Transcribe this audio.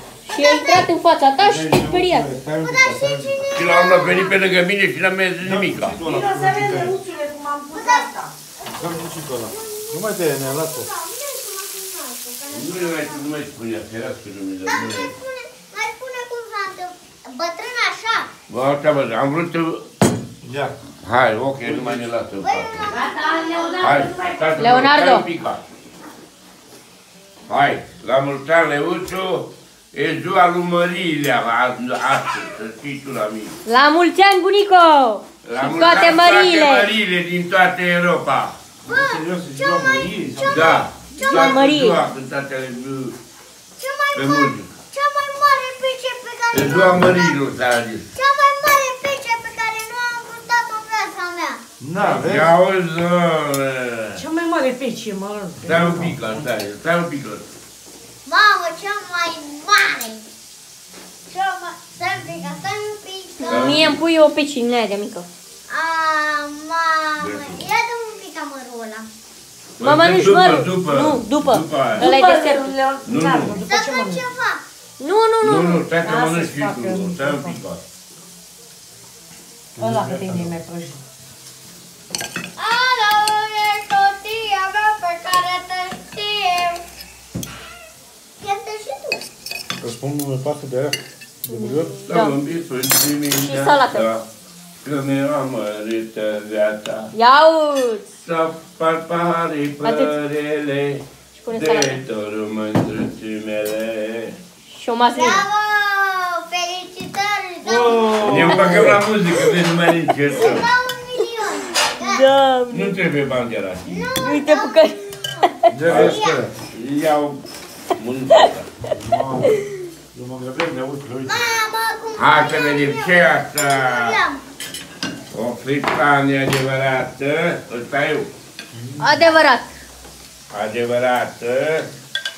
Și a intrat în fața ta și te speriat. Stai un pic, Dar stai și un pic. cine? Și la urmă a venit pe lângă mine și n-am mai zis nimica. Vino să vezi răuțule cum am pus asta. Dă-mi cuțitul ăla. Nu mai tăia, ne-a las-o. Nu mai, nu mai spunea, ferească Dumnezeu. Dar nu mai mai- spune, mai spune cum s-a întâmplat. Bătrân așa. Bă, așa văd, am vrut să... Ia. Hai, ok, nu mai ne lasă în Băi, față. Gata, Hai, Leonardo, nu mai stai să Leonardo. stai un pic. Hai, la mulți ani, Leuțu, e ziua lui Mărilea, azi- astăzi, să știi tu la mine. La mulți ani, bunico! La și mulți toate ani, măriile! Toate măriile din toată Europa. Serios, e ziua măriei sau? Da, Ziua toată Măriei. ziua cântatele Cea mai pe mare, muzică. cea mai mare pece pe care E nu ziua am măriilor, s-a zis. Cea mai mare pece pe care nu am gustat-o în viața mea. Na, vezi? Ia auzi, domnule. Cea mai mare pece, mă. Stai un pic, la, stai, stai un pic. la. Mamă, cea mai mare. Cea mai... Stai un pic, stai un pic. Mie îmi pui o pecineaie de mică. A, mamă, ia dă un pic amărul ăla. Mă mănânci După, mărul. după, Nu, după. după aia. Ăla e După desertul. Leonardo, după Să ce fac mănânci? ceva. Nu, nu, Nu, nu. nu, stai să Lasă-ți mănânci și facă tu, stai un după. pic. la. Ăla pe tine mai prăjit. Alo, e soția mea pe care te știu. Iată și tu. Îți pun nume pasă de aia? De bulion? Da, Da. mă îmbit dimineața, salată. Că mi-a mărită viața, Ia uzi. să par pahare Atât. părele, Și pune salată. de torul mândrății mele. Și o masă. Bravo! Felicitări! Dau, Oh! Ne împăcăm la muzică, vezi, nu mai încercăm. dau un milion! Da. Da. Nu trebuie bani de la Nu, Uite bucări. De restă. Iau mâncarea. Mamă. Eu mă grăbesc de auzi, uite. Mamă, cum Hai să vedem ce e asta. Ia. O fripanie adevărată, ăsta eu, Adevărat. adevărată.